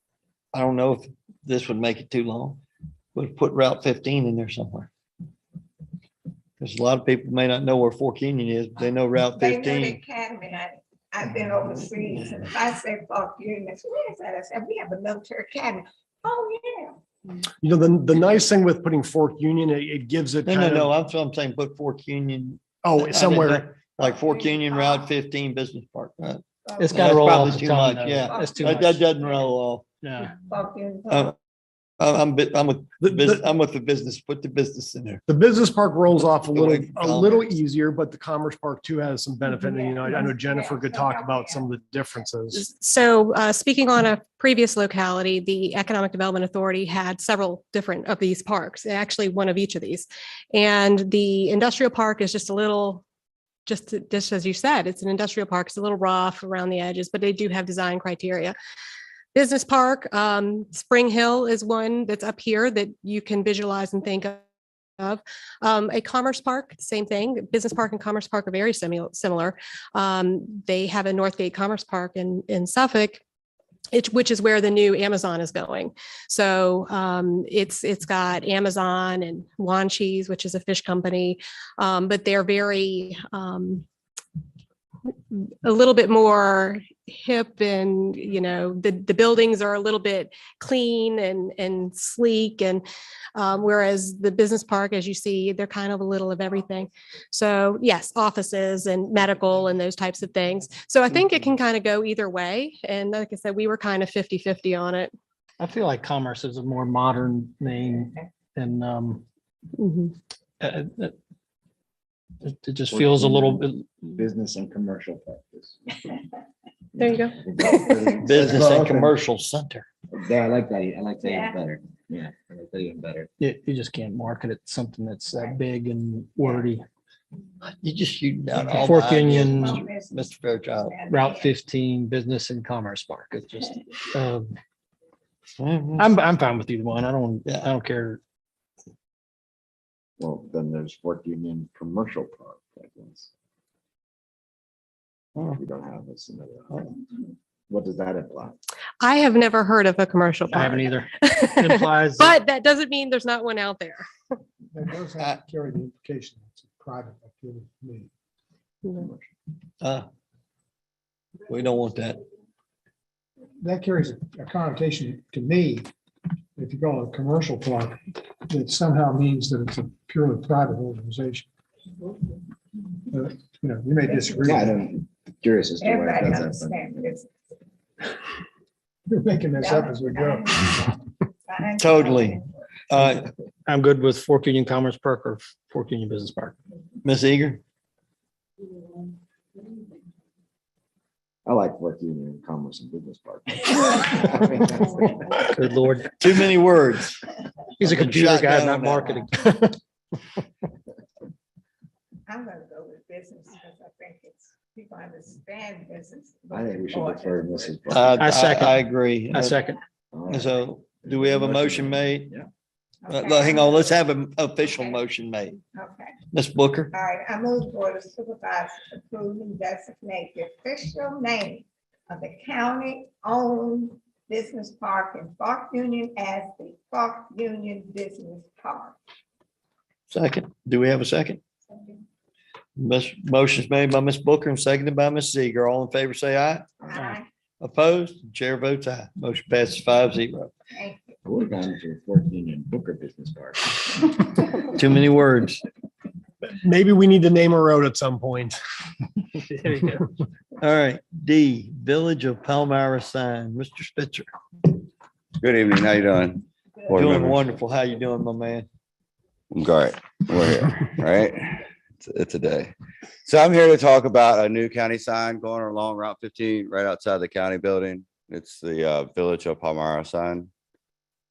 I don't know if this would make it too long, but put Route fifteen in there somewhere. Because a lot of people may not know where Fork Canyon is, but they know Route They know the fifteen. academy, I, I've been overseas, and if I say Park Union, they say, where is that? I said, we have a military academy. Oh, yeah. You know, the, the nice thing with putting Fork Union, it, it gives it No, no, kind no, of, I'm, I'm saying put Fork Union. I oh, mean, somewhere. Like Fork Union Route fifteen Business Park. Uh, Park It's Yeah, gotta that's roll probably off the too tongue, much, though. yeah. That's too That, that much. doesn't roll Yeah. Park Union. off. Uh, I- I'm, bit- I'm with, The- bus- the- I'm with the business, put the business in there. The business park rolls off a The little, way a Tom little is. easier, but the commerce park too has some benefit. And, you know, I I know Jennifer could talk about some of the differences. So uh, speaking on a previous locality, the Economic Development Authority had several different of these parks, actually one of each of these. And the industrial park is just a little, just, just as you said, it's an industrial park. It's a little rough around the edges, but they do have design criteria. Business Park, um, Spring Hill is one that's up here that you can visualize and think of. Um, A Commerce Park, same thing. Business Park and Commerce Park are very similar, similar. Um, they have a Northgate Commerce Park in, in Suffolk. It, which is where the new Amazon is going. So um, it's it's got Amazon and Wan Cheese, which is a fish company, um, but they're very um, a little bit more hip and you know the the buildings are a little bit clean and and sleek and um, whereas the business park, as you see, they're kind of a little of everything. So yes, offices and Mm-hmm. medical and those types of things. So I think it can kind of go either way. And like I said, we were kind of 50-50 on it. I feel like commerce is a more modern name and um, uh, uh, it it just feels a little, bit Mm. business and commercial practice. There you go. Business and commercial center. Yeah, I like that. I like that Yeah. even better. Yeah, I like that even better. you you just can't market it something that's that big and wordy. Uh, You just shooting down all. Fork my ideas, Union, Mr. Mr. Fairchild. Route fifteen, business and commerce park. It's just, um, Mhm. I'm, I'm fine with either one. I don't, Yeah. I don't care. Well, then there's Fort Union Commercial Park. I guess. Oh. We don't have this. in the- What does that imply? I have never heard of a commercial I haven't park. either. It Implies. that- But that doesn't mean there's not one out there. That does have to carry the implication, it's a private activity, me. Uh, We don't want that. That carries a connotation to me, if you call it a commercial park, that somehow means that it's a purely private organization. But, You know, you may disagree, Yeah, I'm curious as to why Everybody it does that. understands this. we're making this up as we go. Totally. Uh, I'm good with Fork Union Commerce Park or Fork Union Business Park. Ms. Eager, but I like Fort Union Commerce and Business Park. Good lord. too many words. He's a I've been computer shot guy, down not on that one. marketing. I'm gonna go with business because I think it's, people understand business. I think we should Or- defer to Mrs. Uh, Park. I second. I agree. Uh, I second. All right. So do we have a motion made? Yeah. Uh, Okay. well, Hang on, let's have an official Okay. motion made. Okay, Ms. Booker, all right, I move Board of Supervisors approve and designate the official name of the county-owned business park in Park Union as the Park Union Business Park. second. Do we have a second? Ms. Motion's made by Ms. Booker and seconded by Ms. Eager. All in favor, say aye. Aye. Opposed? Chair votes aye. Motion passes five zero. Thank you. We're down to Fort Union Booker Business Park. Too many words. Maybe we need to name a road at some point. There you go. All right, D, Village of Palmyra sign. Mr. Spitzer, Good evening, how you doing? Board doing members. wonderful. How you doing, my man? I'm great. We're here, right? It's, it's a day. So I'm here to talk about a new county sign going along Route fifteen, right outside the county building. It's the uh, Village of Palmyra sign.